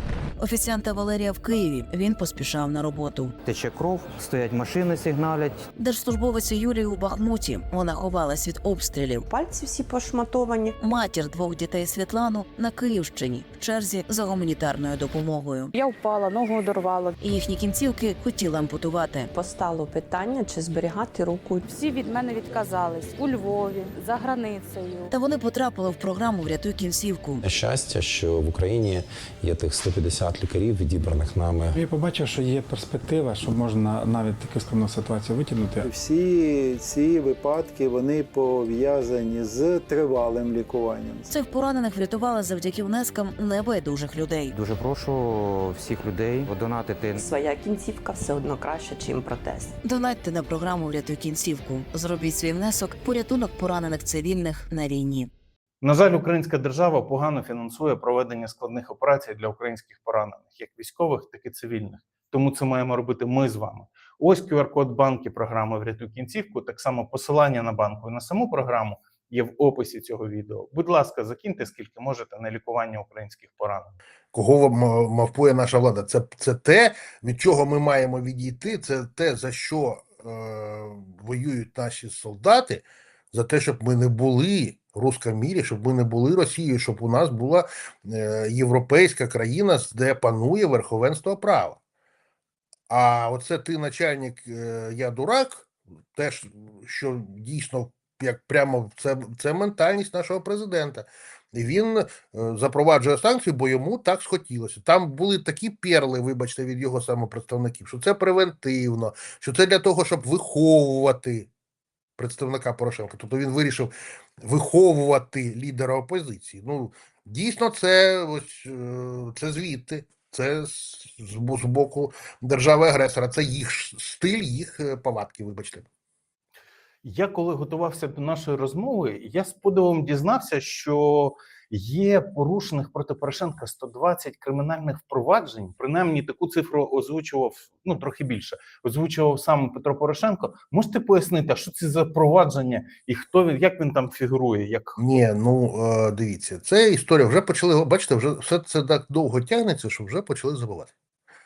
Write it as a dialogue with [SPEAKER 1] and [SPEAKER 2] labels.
[SPEAKER 1] Офіціанта Валерія в Києві. Він поспішав на роботу.
[SPEAKER 2] Тече кров, стоять машини, сигналять.
[SPEAKER 1] Держслужбовець Юлії у Бахмуті. Вона ховалась від обстрілів.
[SPEAKER 3] Пальці всі пошматовані.
[SPEAKER 1] Матір двох дітей Світлану на Київщині в черзі за гуманітарною допомогою.
[SPEAKER 4] Я впала, ногу одорвала.
[SPEAKER 1] І їхні кінцівки хотіли ампутувати.
[SPEAKER 3] Постало питання, чи зберігати руку.
[SPEAKER 4] Всі від мене відказались у Львові, за границею.
[SPEAKER 1] Та вони потрапили в програму Врятуй кінцівку.
[SPEAKER 5] Щастя, що в Україні є тих 150 лікарів, відібраних нами.
[SPEAKER 6] Я побачив, що є перспектива, що можна навіть таку складну ситуацію витягнути.
[SPEAKER 7] Всі ці випадки вони пов'язані з тривалим лікуванням.
[SPEAKER 1] Цих поранених врятували завдяки внескам небайдужих людей.
[SPEAKER 2] Дуже прошу всіх людей донатити
[SPEAKER 3] Своя кінцівка все одно краще, чим протез.
[SPEAKER 1] Донатьте на програму Врятуй кінцівку. Зробіть свій внесок порятунок поранених цивільних на війні.
[SPEAKER 8] На жаль, українська держава погано фінансує проведення складних операцій для українських поранених, як військових, так і цивільних. Тому це маємо робити ми з вами. Ось QR-код банки програми Врятуй кінцівку. Так само посилання на банку і на саму програму є в описі цього відео. Будь ласка, закиньте скільки можете на лікування українських поранених.
[SPEAKER 9] Кого мавпує наша влада? Це, це те, від чого ми маємо відійти. Це те, за що е, воюють наші солдати, за те, щоб ми не були руска мірі, щоб ми не були Росією, щоб у нас була європейська країна, де панує верховенство права. А оце ти, начальник, е, я дурак, теж що дійсно як прямо це, це ментальність нашого президента. І він е, запроваджує санкції, бо йому так схотілося. Там були такі перли, вибачте, від його самопредставників, що це превентивно, що це для того, щоб виховувати представника Порошенка. Тобто він вирішив виховувати лідера опозиції. Ну, дійсно, це ось е, це звідти. Це з боку держави-агресора. Це їх стиль, їх е, повадки, вибачте.
[SPEAKER 8] Я коли готувався до нашої розмови, я з подивом дізнався, що є порушених проти Порошенка 120 кримінальних впроваджень. Принаймні таку цифру озвучував ну трохи більше. Озвучував сам Петро Порошенко. Можете пояснити, що це за провадження і хто він, як він там фігурує? Як
[SPEAKER 9] Ні, ну е, дивіться, це історія. Вже почали бачите, вже все це так довго тягнеться, що вже почали забувати.